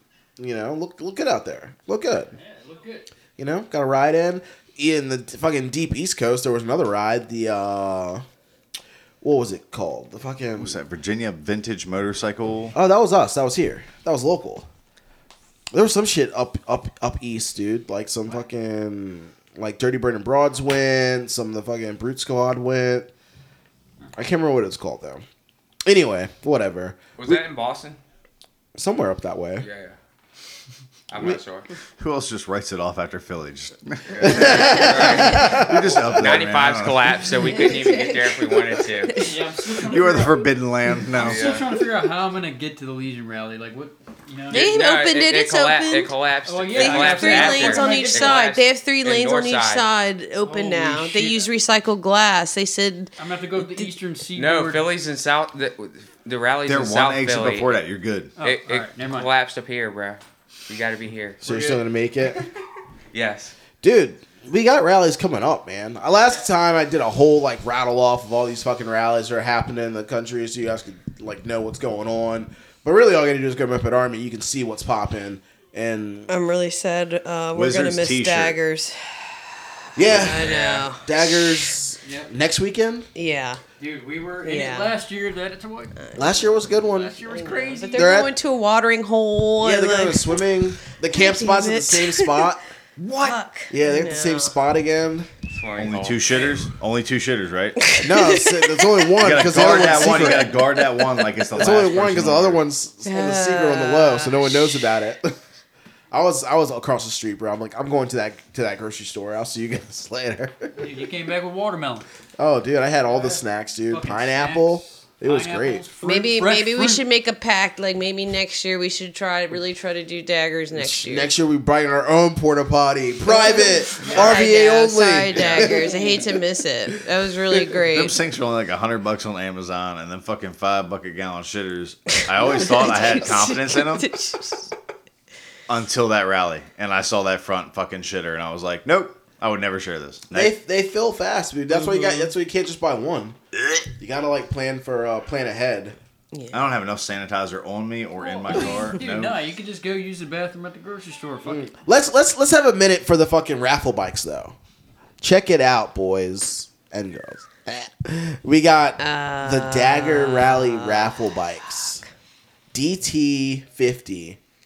you know, look look good out there. Look good. Yeah, it looked good. You know, got a ride in. In the fucking deep East Coast, there was another ride. The uh, what was it called? The fucking What's that? Virginia vintage motorcycle. Oh, that was us. That was here. That was local. There was some shit up up up east, dude. Like some fucking like Dirty Bird and Broads went, some of the fucking Brute Squad went. I can't remember what it's called though. Anyway, whatever. Was that in Boston? Somewhere up that way. Yeah, yeah. I'm not sure. Who else just writes it off after Philly? Just, You're just up there, man. 95's I don't know. collapsed, so we couldn't even get there if we wanted to. Yeah, I'm still trying to You are the figure out- forbidden land now. I'm still trying to figure out how I'm gonna get to the Legion rally. Like what, you know? They No, opened it. It's colla- open. It collapsed. Oh, yeah. It They have collapsed three after. lanes on It each collapsed side. They have three and lanes on north each side. side open Holy now. They shit. use recycled glass. They said I'm gonna have to go to the Eastern Seaboard. No, Philly's in South. The, the rallies They're in one South exit Philly. before that. You're good. Oh, it all it right, never mind. collapsed up here, bro. You got to be here. So you're still gonna make it, Yes. dude. We got rallies coming up, man. Uh, Last time I did a whole like rattle off of all these fucking rallies that are happening in the country, so you guys could like know what's going on. But really, all you gotta do is go to Muppet Army. You can see what's popping, and I'm really sad. Uh, we're gonna Wizards miss t-shirt. daggers. yeah, I know. daggers Yep. next weekend. Yeah, Dude, we were in Yeah. it last year. That it's what Last year was a good one. last year was crazy. but they're, They're at- going to a watering hole. Yeah, and they're going like, swimming. The camp Damn spots at the it. same spot. what? Fuck. Yeah, I they're at the same know. spot again. Only two shitters. Only two shitters, right? No, it's, there's only one You gotta because the other one's guard that one. You secret. gotta guard that one like it's the It's last only one because person the on. other one's on the secret on the low, so no one knows Uh, about it. I was I was across the street, bro. I'm like, I'm going to that to that grocery store. I'll see you guys later. Dude, you came back with watermelon. oh, dude, I had all the snacks, dude. Fucking Pineapple. snacks, It was pineapples, great. fruit, Maybe fresh maybe we fruit. should make a pact. Like maybe next year we should try really try to do daggers next year. Next year we bring our own porta potty, private, I RVA know. only. Sorry, daggers. I hate to miss it. That was really Them great. sinks are only like a hundred bucks on Amazon, and then fucking five bucket gallon shitters. I always thought I had confidence in them until that rally, and I saw that front fucking shitter, and I was like, nope, I would never share this. They they fill fast, dude. That's why you Mm-hmm. got. That's why you can't just buy one. You gotta like plan for uh, plan ahead. I don't have enough sanitizer on me or in my Oh, car. Dude, no. no, you could just go use the bathroom at the grocery store. Fuck it. Let's let's let's have a minute for the fucking raffle bikes though. Check it out, boys and girls. We got the Dagger Rally raffle bikes, DT fifty,